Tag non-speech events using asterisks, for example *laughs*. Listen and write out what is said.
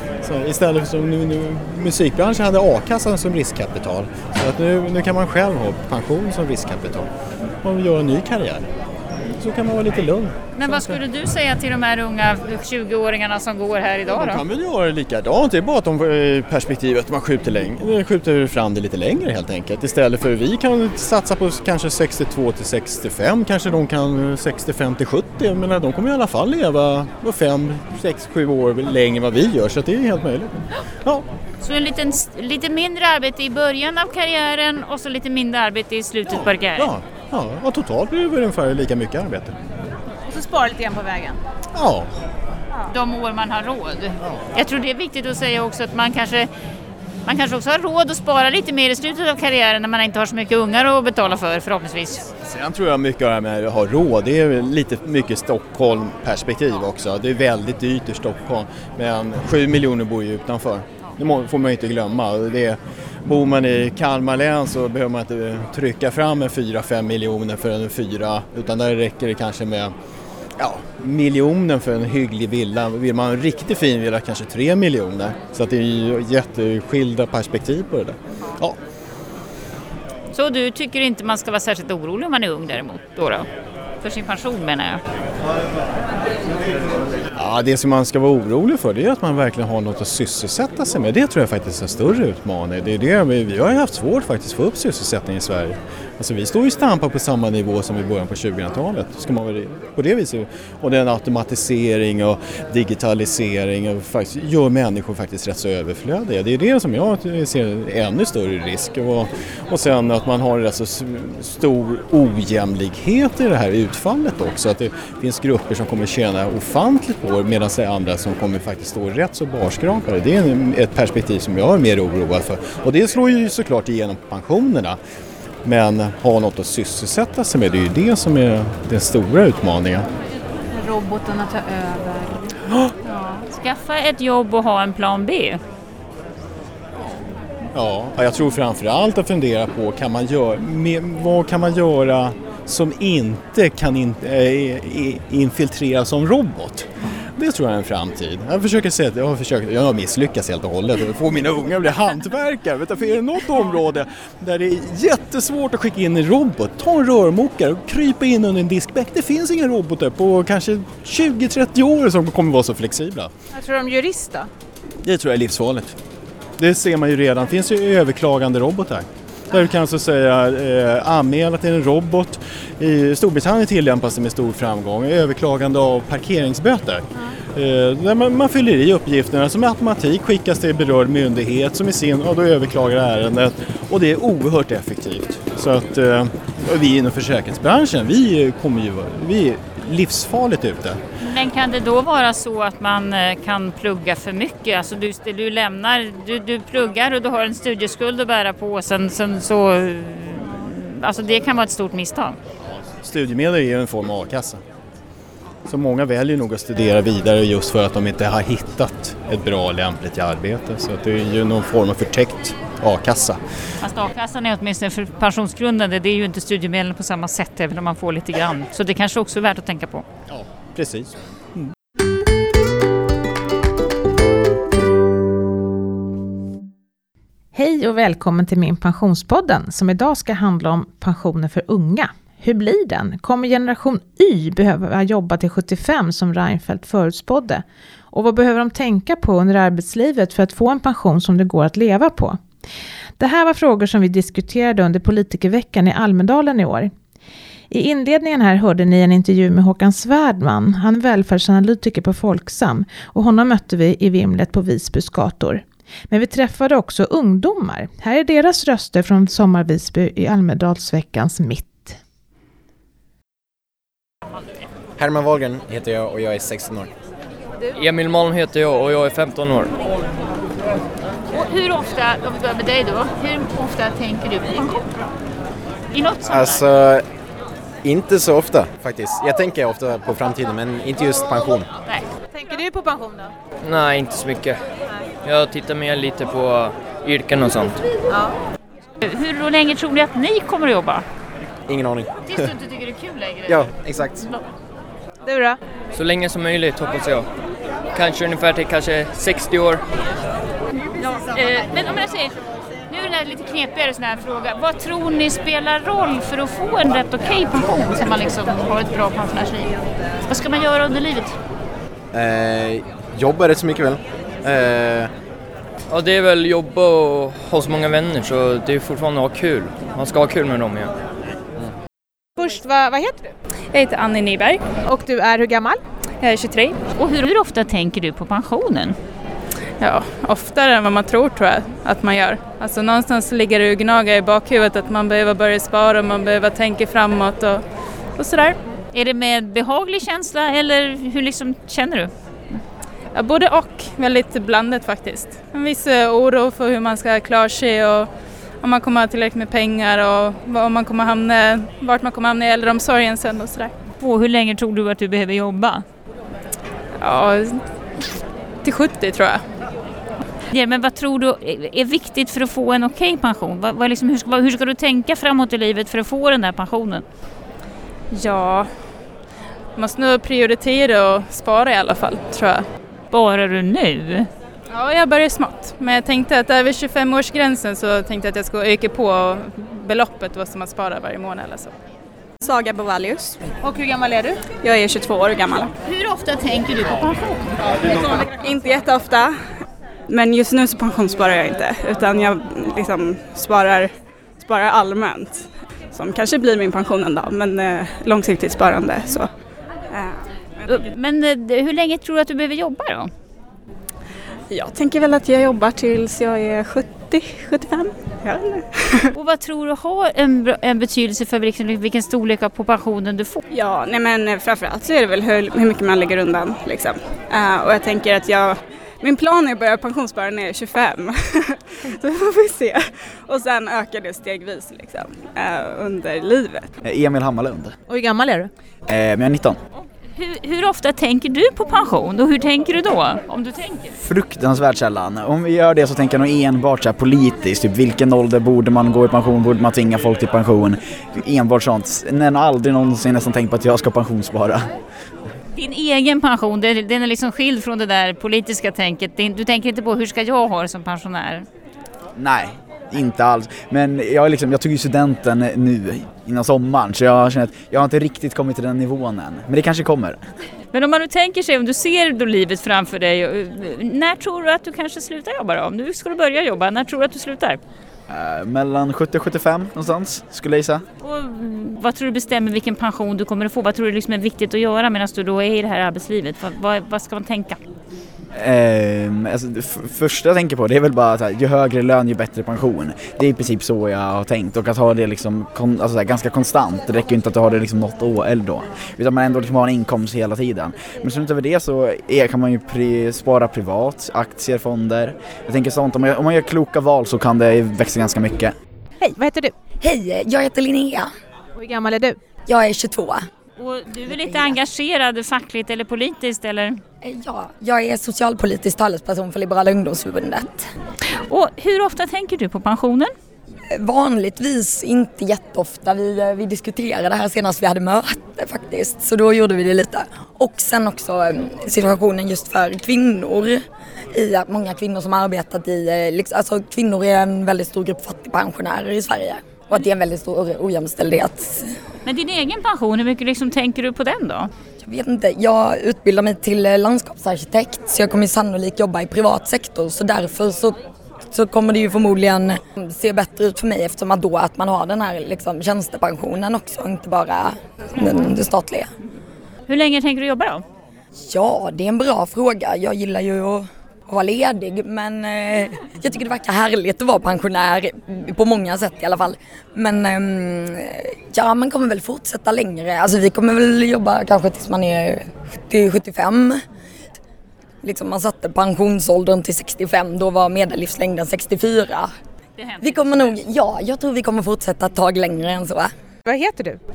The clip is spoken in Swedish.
Så istället för som nu, nu musikbranschen hade a-kassan som riskkapital så att nu, nu kan man själv ha pension som riskkapital och göra en ny karriär så kan man vara lite lugn. Men vad skulle du säga till de här unga 20-åringarna som går här idag då? De kan väl göra likadant, det är bara att de eh, perspektivet man skjuter, längre, skjuter fram det lite längre helt enkelt. Istället för vi kan satsa på kanske 62 till 65, kanske de kan 65 till 70. Jag menar, de kommer i alla fall leva 5, 6, 7 år längre än vad vi gör så det är helt möjligt. Ja. Så en liten, lite mindre arbete i början av karriären och så lite mindre arbete i slutet ja, på karriären? Ja, Ja, och totalt blir det ungefär lika mycket arbete. Och så spara lite grann på vägen? Ja. De år man har råd. Ja. Jag tror det är viktigt att säga också att man kanske man kanske också har råd att spara lite mer i slutet av karriären när man inte har så mycket ungar att betala för förhoppningsvis. Sen tror jag mycket av det här med att ha råd, det är lite mycket Stockholm-perspektiv också. Det är väldigt dyrt i Stockholm men 7 miljoner bor ju utanför. Det får man ju inte glömma. Det Bor man i Kalmar län så behöver man inte trycka fram en 4-5 miljoner för en fyra utan där räcker det kanske med ja, miljonen för en hygglig villa. Vill man ha en riktigt fin villa kanske 3 miljoner. Så att det är ju jätteskilda perspektiv på det där. Ja. Så du tycker inte man ska vara särskilt orolig om man är ung däremot? Då, då? För sin pension menar jag. Ja, det som man ska vara orolig för det är att man verkligen har något att sysselsätta sig med. Det tror jag faktiskt är en större utmaning. Det är det, vi har ju haft svårt faktiskt att få upp sysselsättningen i Sverige. Alltså vi står ju stampa på samma nivå som i början på 2000-talet. Ska man väl, på det viset. Och den automatisering och digitalisering och faktiskt, gör människor faktiskt rätt så överflödiga. Det är det som jag ser ännu större risk. Och, och sen att man har rätt så stor ojämlikhet i det här utfallet också. Att det finns grupper som kommer tjäna ofantligt på det medan det är andra som kommer faktiskt stå rätt så barskrapade. Det är ett perspektiv som jag är mer oroad för. Och det slår ju såklart igenom på pensionerna. Men ha något att sysselsätta sig med, det är ju det som är den stora utmaningen. Robotarna tar över. Ja. Skaffa ett jobb och ha en plan B. Ja, jag tror framförallt att fundera på kan man göra, vad kan man göra som inte kan in, äh, infiltreras som robot? Det tror jag är en framtid. Jag försöker se jag har försökt, jag har misslyckats helt och hållet. Få mina unga att bli hantverkare. Vet du, för är det något område där det är jättesvårt att skicka in en robot, ta en rörmokare och krypa in under en diskbänk. Det finns inga robotar på kanske 20-30 år som kommer vara så flexibla. Jag tror de jurist då? Det tror jag är livsfarligt. Det ser man ju redan, det finns ju överklagande robotar. Där du kan så säga eh, anmäla till en robot. I Storbritannien tillämpas det med stor framgång. Överklagande av parkeringsböter. Eh, man, man, fyller i uppgifterna som med automatik skickas till berörd myndighet som i sin, och då överklagar ärendet. Och det är oerhört effektivt. Så att eh, vi inom försäkringsbranschen, vi kommer ju vi är livsfarligt ute. Men kan det då vara så att man eh, kan plugga för mycket? Alltså du, du lämnar, du, du pluggar och du har en studieskuld att bära på sen, sen så... Eh, alltså det kan vara ett stort misstag. Studiemedel är ju en form av a-kassa. Så många väljer nog att studera vidare just för att de inte har hittat ett bra lämpligt arbete. Så det är ju någon form av förtäckt a-kassa. Fast a-kassan är åtminstone för pensionsgrundande, det är ju inte studiemedel på samma sätt även om man får lite grann. Så det kanske också är värt att tänka på. Ja, precis. Mm. Hej och välkommen till min pensionspodden som idag ska handla om pensioner för unga. Hur blir den? Kommer generation Y behöva jobba till 75 som Reinfeldt förutspådde? Och vad behöver de tänka på under arbetslivet för att få en pension som det går att leva på? Det här var frågor som vi diskuterade under politikerveckan i Almedalen i år. I inledningen här hörde ni en intervju med Håkan Svärdman, han är välfärdsanalytiker på Folksam och honom mötte vi i vimlet på Visbys gator. Men vi träffade också ungdomar. Här är deras röster från Sommar Visby i Almedalsveckans mitt. Herman Wahlgren heter jag och jag är 16 år. Emil Malm heter jag och jag är 15 år. Och hur ofta, om vi börjar med dig då, hur ofta tänker du på pension? I något sammanhang? Alltså, inte så ofta faktiskt. Jag tänker ofta på framtiden men inte just pension. Nej. Tänker du på pension då? Nej, inte så mycket. Nej. Jag tittar mer lite på yrken och sånt. Ja. Hur länge tror ni att ni kommer att jobba? Ingen aning. Tills du inte tycker det är kul längre? ja, exakt. Du då? Så länge som möjligt hoppas jag. Kanske ungefär till kanske 60 år. Eh, men om jag säger, är en lite knepigare sån här fråga. Vad tror ni spelar roll för att få en rätt okej pension så man liksom har ett bra pensionärsliv? Vad ska man göra under livet? Eh, jobbar rätt så mycket väl. Eh, Ja, det är väl jobba och ha så många vänner så det är fortfarande att ha kul. Man ska ha kul med dem ja. Först, vad, vad heter du? Jag heter Annie Nyberg. Och du är hur gammal? Jag är 23. Och hur, hur ofta tänker du på pensionen? Ja, oftare än vad man tror tror jag att man gör. Alltså någonstans ligger det och gnagar i bakhuvudet att man behöver börja spara, man behöver tänka framåt och, och sådär. Är det med behaglig känsla eller hur liksom känner du? Ja, både och, väldigt blandat faktiskt. En viss eh, oro för hur man ska klara sig och om man kommer ha tillräckligt med pengar och om man kommer hamna, vart man kommer hamna i äldreomsorgen sen och sådär. Och hur länge tror du att du behöver jobba? Ja, till 70 tror jag. Ja, men vad tror du är viktigt för att få en okej pension? Vad, vad liksom, hur, ska, hur ska du tänka framåt i livet för att få den där pensionen? Ja, måste nog prioritera och spara i alla fall tror jag. Sparar du nu? Ja, jag börjar smått. Men jag tänkte att över 25-årsgränsen så tänkte jag att jag skulle öka på beloppet vad som man sparar varje månad eller så. Saga Bovalius. Och hur gammal är du? Jag är 22 år gammal. Hur ofta tänker du på pension? Inte jätteofta, men just nu så pensionssparar jag inte utan jag liksom sparar, sparar allmänt. Som kanske blir min pension en dag, men eh, långsiktigt sparande så. Eh, Men eh, hur länge tror du att du behöver jobba då? jag tänker väl att jag jobbar tills jag är 70, 75. Jag vet inte. *laughs* Och vad tror du har en, en betydelse för liksom, vilken storlek på pensionen du får? Ja, nej men eh, framförallt så är det väl hur, hur mycket man lägger undan liksom. Eh, och jag tänker att jag, min plan är att börja pensionsspara när jag är 25. *laughs* så får vi se. Och sen ökar det stegvis liksom eh, under livet. Emil Hammarlund. Och hur gammal är du? Eh, jag är 19. Hur, hur ofta tänker du på pension och hur tänker du då? Om du tänker? Fruktansvärt sällan. Om vi gör det så tänker jag nog enbart så här politiskt, typ vilken ålder borde man gå i pension, borde man tvinga folk till pension? Enbart sånt. Men aldrig någonsin nästan tänkt på att jag ska pensionsspara. Din egen pension, den är liksom skild från det där politiska tänket. Du tänker inte på hur ska jag ha det som pensionär? Nej, inte alls. Men jag, liksom, jag tog ju studenten nu innan sommaren så jag känner att jag har inte riktigt kommit till den nivån än. Men det kanske kommer. Men om man nu tänker sig, om du ser då livet framför dig, eh, när tror du att du kanske slutar jobba då? Om nu ska du börja jobba, när tror du att du slutar? Eh, mellan 70 och 75 någonstans skulle jag gissa. Och vad tror du bestämmer vilken pension du kommer att få? Vad tror du liksom är viktigt att göra medan du då är i det här arbetslivet? Vad, vad, vad ska man tänka? Ehm, alltså, det första jag tänker på det är väl bara att ju högre lön ju bättre pension. Det är i princip så jag har tänkt och att ha det liksom kon- alltså, så här, ganska konstant. Det räcker ju inte att du har det liksom något år eller då. Utan man ändå liksom har en inkomst hela tiden. Men sen utöver det så är, kan man ju pri- spara privat, aktier, fonder. Jag tänker sånt, om man, om man gör kloka val så kan det växa ganska mycket. Hej, vad heter du? Hej, jag heter Linnea. Och hur gammal är du? Jag är 22. Och du är lite engagerad fackligt eller politiskt eller? Eh, Ja, jag är socialpolitisk talesperson för Liberala ungdomsförbundet. Och hur ofta tänker du på pensionen? Vanligtvis inte jätteofta. Vi, eh, vi diskuterade det här senast vi hade möte faktiskt. Så då gjorde vi det lite. Och sen också eh, situationen just för kvinnor. I att många kvinnor som arbetat i, eh, alltså kvinnor är en väldigt stor grupp fattigpensionärer i Sverige. Och att det är en väldigt stor ojämställdhet Men din egen pension, hur mycket liksom tänker du på den då? Jag vet inte, jag utbildar mig till eh, landskapsarkitekt så jag kommer sannolikt jobba i privat sektor så därför så, så kommer det ju förmodligen se bättre ut för mig eftersom att då att man har den här liksom tjänstepensionen också, inte bara den, det statliga. Hur länge tänker du jobba då? Ja, det är en bra fråga. Jag gillar ju att vara ledig men eh, jag tycker det verkar härligt att vara pensionär på många sätt i alla fall. Men ehm, ja, man kommer väl fortsätta längre. Alltså vi kommer väl jobba kanske tills man är 70-75. Liksom man satte pensionsåldern till 65, då var medellivslängden 64. Vi kommer nog, ja, jag tror vi kommer fortsätta ett tag längre än så. Vad heter du?